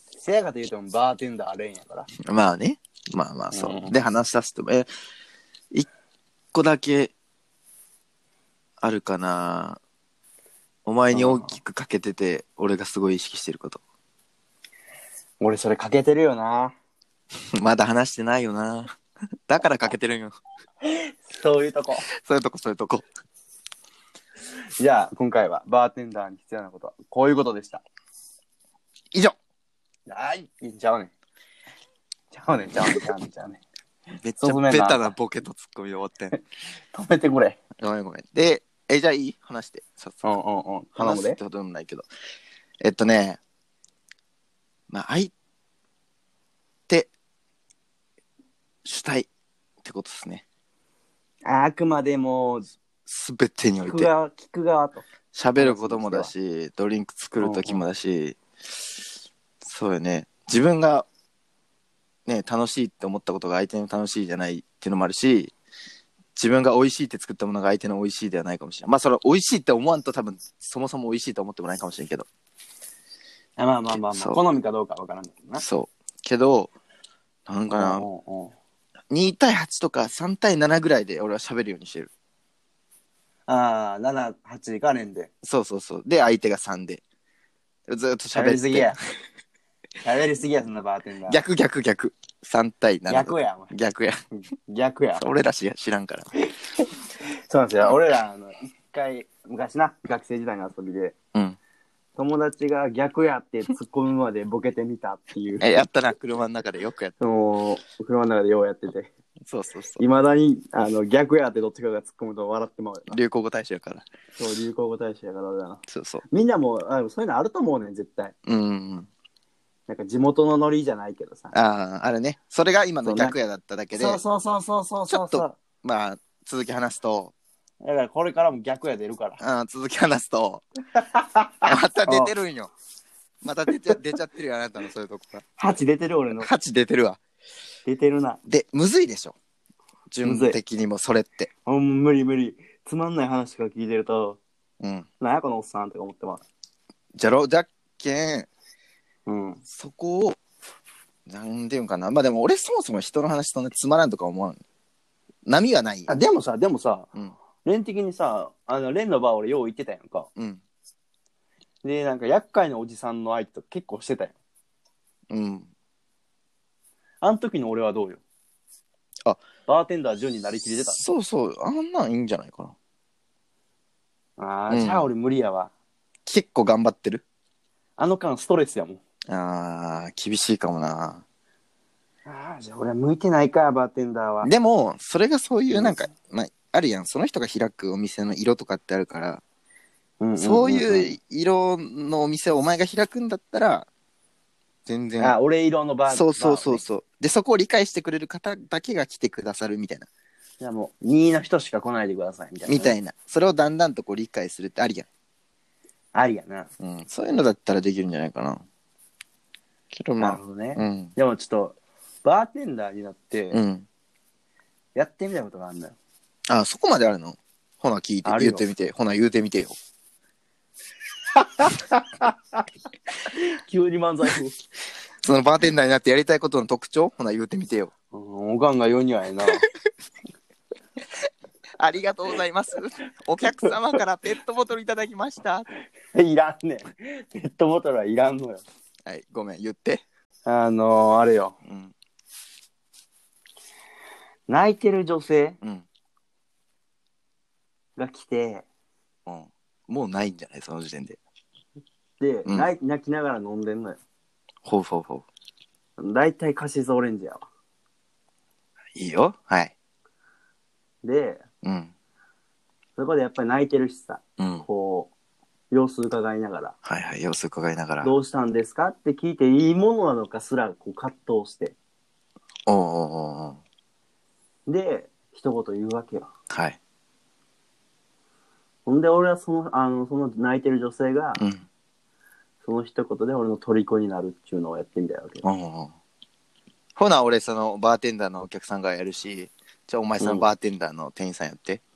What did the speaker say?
せやかというともバーテンダーレンやからまあね。まあまあそう。うんで、話し出すと、え、一個だけあるかな。お前に大きく欠けてて、俺がすごい意識してること。 俺それ欠けてるよなまだ話してないよな。 だから欠けてるんよ。 そういうとこそういうとこ、そういうとこ。じゃあ今回はバーテンダーに必要なことはこういうことでした以上。はいちゃうねんちゃうねんちゃうねんちゃうねんちゃうねんめっちそうごめゃんなベタなボケとツッコミで終わってん。止めてくれごめんごめん。で、え、じゃあいい話して。早うんう速。んうん頼話むすっでてことでもないけど。えっとね、まあ、相手主体ってことですね。あくまでもすべてにおい聞くて。側聞く側と喋ることもだし、ドリンク作る時もだし、そうよね。自分が、ね、楽しいって思ったことが相手の楽しいじゃないっていうのもあるし、自分が美味しいって作ったものが相手の美味しいではないかもしれない。まあ、それ美味しいって思わんと多分、そもそも美味しいと思ってもないかもしれんけど。あまあまあまあまあそう好みかどうかわからんけどなそう。けど、なんかな、うんうんうん2対8とか3対7ぐらいで俺は喋るようにしてる。ああ78が連でそうそうそう。で、相手が3で。ずーっと喋喋りっすて。ぎや喋りすぎやそんなバーテンダー逆逆逆。3対7。逆やお前逆や。逆や俺らし知らんから。そうなんですよ俺らあの一回昔な学生時代の遊びでうん。友達が逆やって突っ込むまでボケてみたっていうえ、やったな、車の中でよくやった。もう車の中でようやっててそうそうそいまだにあの逆やってどっちかが突っ込むと笑ってまうよう。な流行語大賞やから。そう流行語大使やからだなそうそう。みんなもあそういうのあると思うねん絶対うんうん。なんか地元のノリじゃないけどさああ、あれね。それが今の逆やだっただけで、そうそうそうそうそうそうちょそっうまあ、続き話すと、だからこれからも逆や出るからうん、続き話す と、また出てるんよ。また出ちゃ 出ちゃってるよ、あなたのそういうとこが。 8出てる俺の8出てるわ。出てるなで、むずいでしょ。む順ずい的にもそれって。もう無理無理つまんない話とか聞いてるとうん。なんやこのおっさんとか思ってますじゃろ、じゃっけん、うんそこを、なんていうんかな。まあでも俺そもそも人の話そんなつまらんとか思わん。波がない。あでもさでもさうん。レン的にさあのレンのバー俺よう行ってたやんかうん。で、なんか厄介なおじさんの相手とか結構してたよ。うん。あの時の俺はどうよ。あバーテンダー10になりきりでた。そうそう。あんなんいいんじゃないかな。ああ、うんじゃあ俺無理やわ。結構頑張ってる。あの間ストレスやもん。ああ、厳しいかもな。ああ、じゃあ俺は向いてないか、バーテンダーは。でも、それがそういうなんか、まあ、あるやん。その人が開くお店の色とかってあるから、うんうんうんそういう色のお店をお前が開くんだったら、全然。あ、俺色のバーそうそうそうそう。で、そこを理解してくれる方だけが来てくださるみたいな。じゃあもう、2位の人しか来ないでください、みたいな。みたいな。それをだんだんとこう理解するってありやん。ありやな。うん。そういうのだったらできるんじゃないかな。けどなるまほどね。あ、うん。でもちょっと、バーテンダーになって、うん。やってみたことがあるんだよ。あ、そこまであるのほな聞いてあ、る言よってみて。ほな言うてみてよ。急に漫才風。そのバーテンダーになってやりたいことの特徴ほな言うてみてよ。 うん、おかんが言うにはええな。ありがとうございます。お客様からペットボトルいただきました。 いらんねん。ペットボトルはいらんのよ。はい、ごめん、言って。あのー、あれよ。うん。泣いてる女性うん。が来て、うん。もうないんじゃないその時点で。で、うん泣い泣きながら飲んでんのよ。ほうほうほう。大体カシスオレンジやわ。いいよ。はい。で、うん。そこでやっぱり泣いてるしさ、うん。こう、様子伺いながはいはい、様子伺いながら。ら、おうどうしたんですかって聞いていいものなのかすら、こう、葛藤して。おうおうおうで、一言言うわけよ。はい。ほんで、俺はその、あの、その泣いてる女性が、うん。その一言で俺の虜になるっていうのをやってみたいわけよ。おうおうほな、俺、その、バーテンダーのお客さんがやるし、じゃあ、お前さ、うんんバーテンダーの店員さんやって。